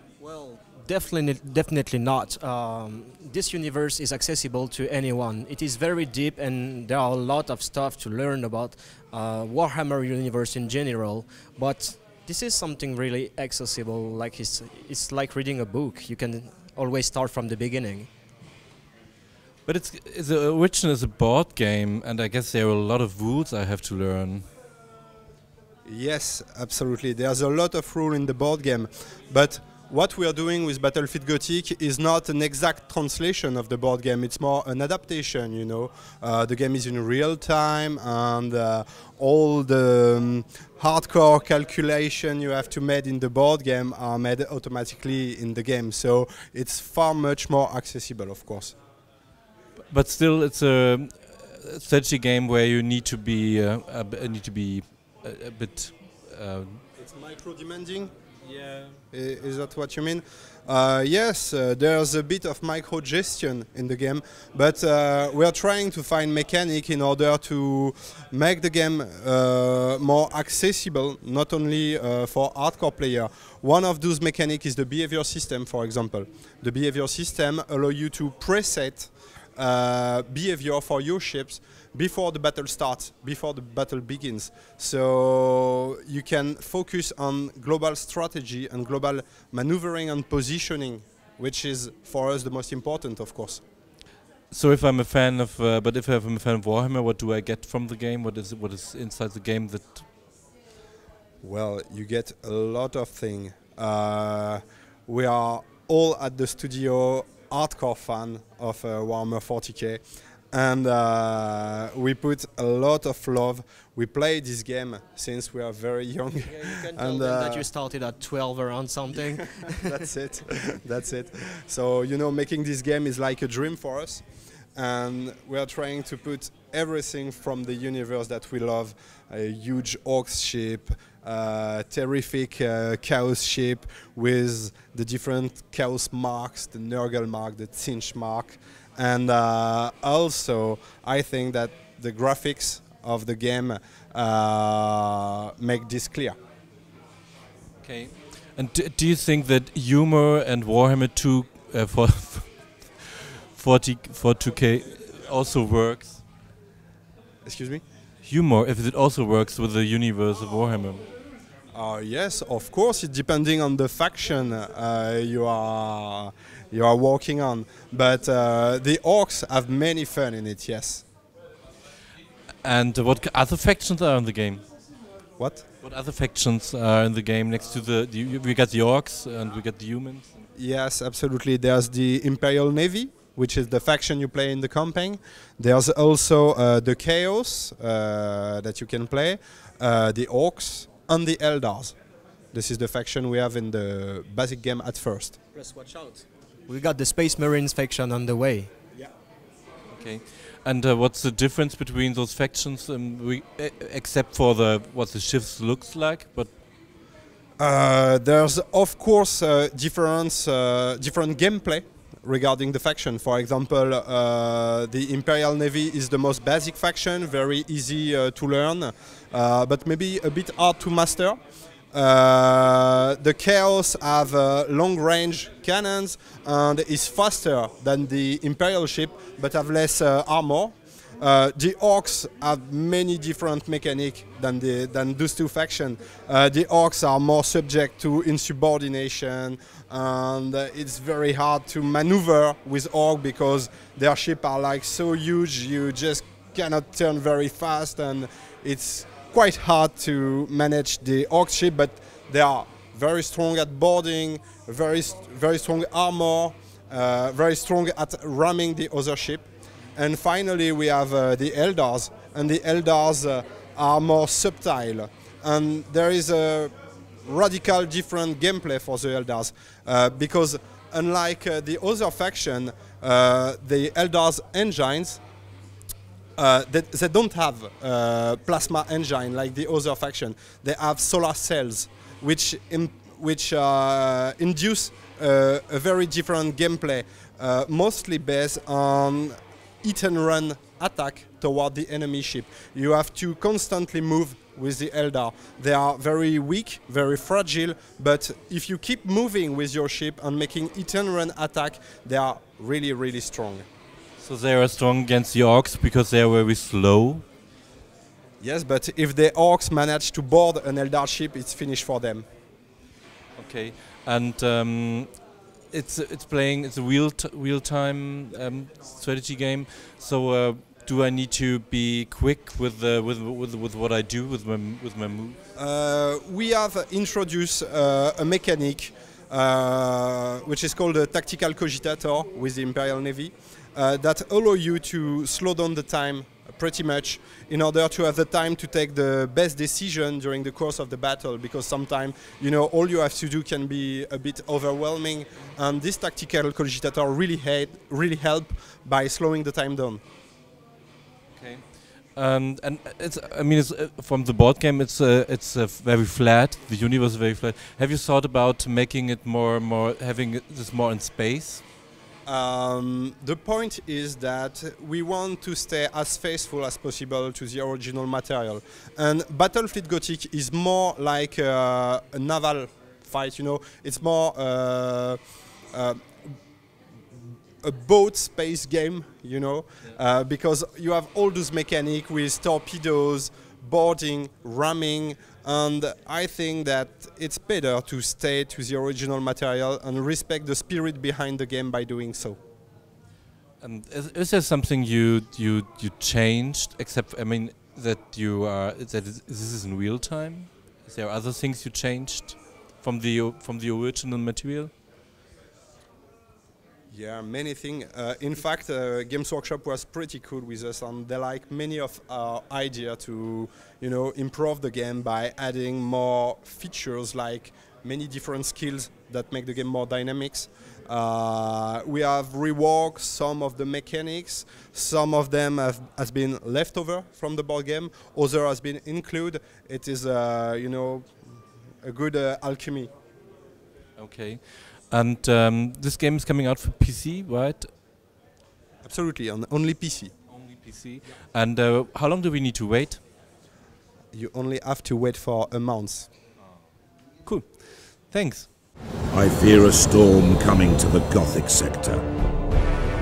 Well, definitely, definitely not. Um, this universe is accessible to anyone. It is very deep, and there are a lot of stuff to learn about uh, Warhammer universe in general. But this is something really accessible. Like it's, it's like reading a book. You can always start from the beginning. But it's, it's the original is a board game, and I guess there are a lot of rules I have to learn. Yes, absolutely. There's a lot of rule in the board game, but what we are doing with Battlefleet Gothic is not an exact translation of the board game. It's more an adaptation. You know, uh, the game is in real time, and uh, all the um, hardcore calculation you have to make in the board game are made automatically in the game. So it's far much more accessible, of course. But still, it's a strategy game where you need to be uh, need to be a, a bit. Uh, It's micro demanding. Yeah. Is that what you mean? Uh, yes, uh, there's a bit of micro gestion in the game, but uh, we are trying to find mechanic in order to make the game uh, more accessible, not only uh, for hardcore player. One of those mechanics is the behavior system, for example. The behavior system allow you to preset uh, behavior for your ships before the battle starts, before the battle begins. So you can focus on global strategy and global maneuvering and positioning, which is for us the most important, of course. So if I'm a fan of, uh, but if I'm a fan of Warhammer, what do I get from the game? What is what is inside the game that? Well, you get a lot of things. Uh, we are all at the studio hardcore fan of uh, Warhammer 40k, and uh, we put a lot of love. We play this game since we are very young. Yeah, you can tell And, them that uh, you started at 12 around something. That's it. That's it. So you know, making this game is like a dream for us, and we are trying to put everything from the universe that we love: a huge orcs ship, uh, terrific uh, chaos ship with the different chaos marks, the Nurgle mark, the Tzeentch mark, and uh, also I think that the graphics of the game uh, make this clear. Okay. And d- do you think that humor and Warhammer 2 uh, for 40 for 2K also works? Excuse me. Humor, if it also works with the universe of Warhammer. Uh, yes, of course. It's depending on the faction uh, you are you are working on, but uh, the orcs have many fun in it. Yes. And uh, what other factions are in the game? What? What other factions are in the game next to the? the we got the orcs and we got the humans. Yes, absolutely. There's the Imperial Navy, which is the faction you play in the campaign. There's also uh, the Chaos uh, that you can play, uh, the Orcs, and the Eldars. This is the faction we have in the basic game at first. Just watch out. We got the Space Marines faction on the way. Okay. And uh, what's the difference between those factions? Um, we, e- except for the what the ships looks like, but Uh, there's of course uh, different uh, different gameplay regarding the faction. For example, uh, the Imperial Navy is the most basic faction, very easy uh, to learn, uh, but maybe a bit hard to master. Uh, the Chaos have uh, long-range cannons and is faster than the Imperial ship, but have less uh, armor. Uh, the orcs have many different mechanics than the than those two factions. Uh, the orcs are more subject to insubordination, and uh, it's very hard to maneuver with orc because their ships are like so huge. You just cannot turn very fast, and it's quite hard to manage the orc ship. But they are very strong at boarding, very very strong armor, uh, very strong at ramming the other ship. And finally, we have uh, the Eldars, and the Eldars uh, are more subtle. And there is a radical different gameplay for the Eldars uh, because unlike uh, the other faction, uh, the Eldars engines uh, they, they, don't have uh, plasma engine like the other faction. They have solar cells, which which uh, induce a very different gameplay, mostly based on hit and run attack toward the enemy ship. You have to constantly move with the Eldar. They are very weak, very fragile, but if you keep moving with your ship and making hit and run attack, they are really, really strong. So they are strong against the orcs because they are very slow? Yes, but if the orcs manage to board an Eldar ship, it's finished for them. Okay, and um, it's it's playing it's a real real time um, strategy game. So uh, do I need to be quick with uh, with, with with what I do with my with my move? Uh, we have introduced uh, a mechanic which is called a tactical cogitator with the Imperial Navy uh, that allow you to slow down the time pretty much in order to have the time to take the best decision during the course of the battle because sometimes you know all you have to do can be a bit overwhelming. And this tactical cogitator really had, really help by slowing the time down. Okay and and it's I mean it's uh, from the board game it's uh, it's uh, very flat the universe is very flat have you thought about making it more more having this more in space um, the point is that we want to stay as faithful as possible to the original material. And Battlefleet Gothic is more like uh, a naval fight, you know. It's more uh, uh, a boat space game, you know, uh, because you have all those mechanics with torpedoes, boarding, ramming, and I think that it's better to stay to the original material and respect the spirit behind the game by doing so. Um, is, is, there something you you you changed? Except, I mean, that you are that this is in real time. Is there other things you changed from the from the original material? Yeah, many things. Uh, in fact, uh, Games Workshop was pretty cool with us, and they like many of our idea to, you know, improve the game by adding more features like many different skills that make the game more dynamics. Uh, we have reworked some of the mechanics. Some of them have has been leftover from the board game. Other has been included. It is, uh, you know, a good uh, alchemy. Okay. And um, this game is coming out for PC, right? Absolutely, on only PC. Only PC. And uh, how long do we need to wait? You only have to wait for a month. Cool. Thanks. I fear a storm coming to the Gothic sector.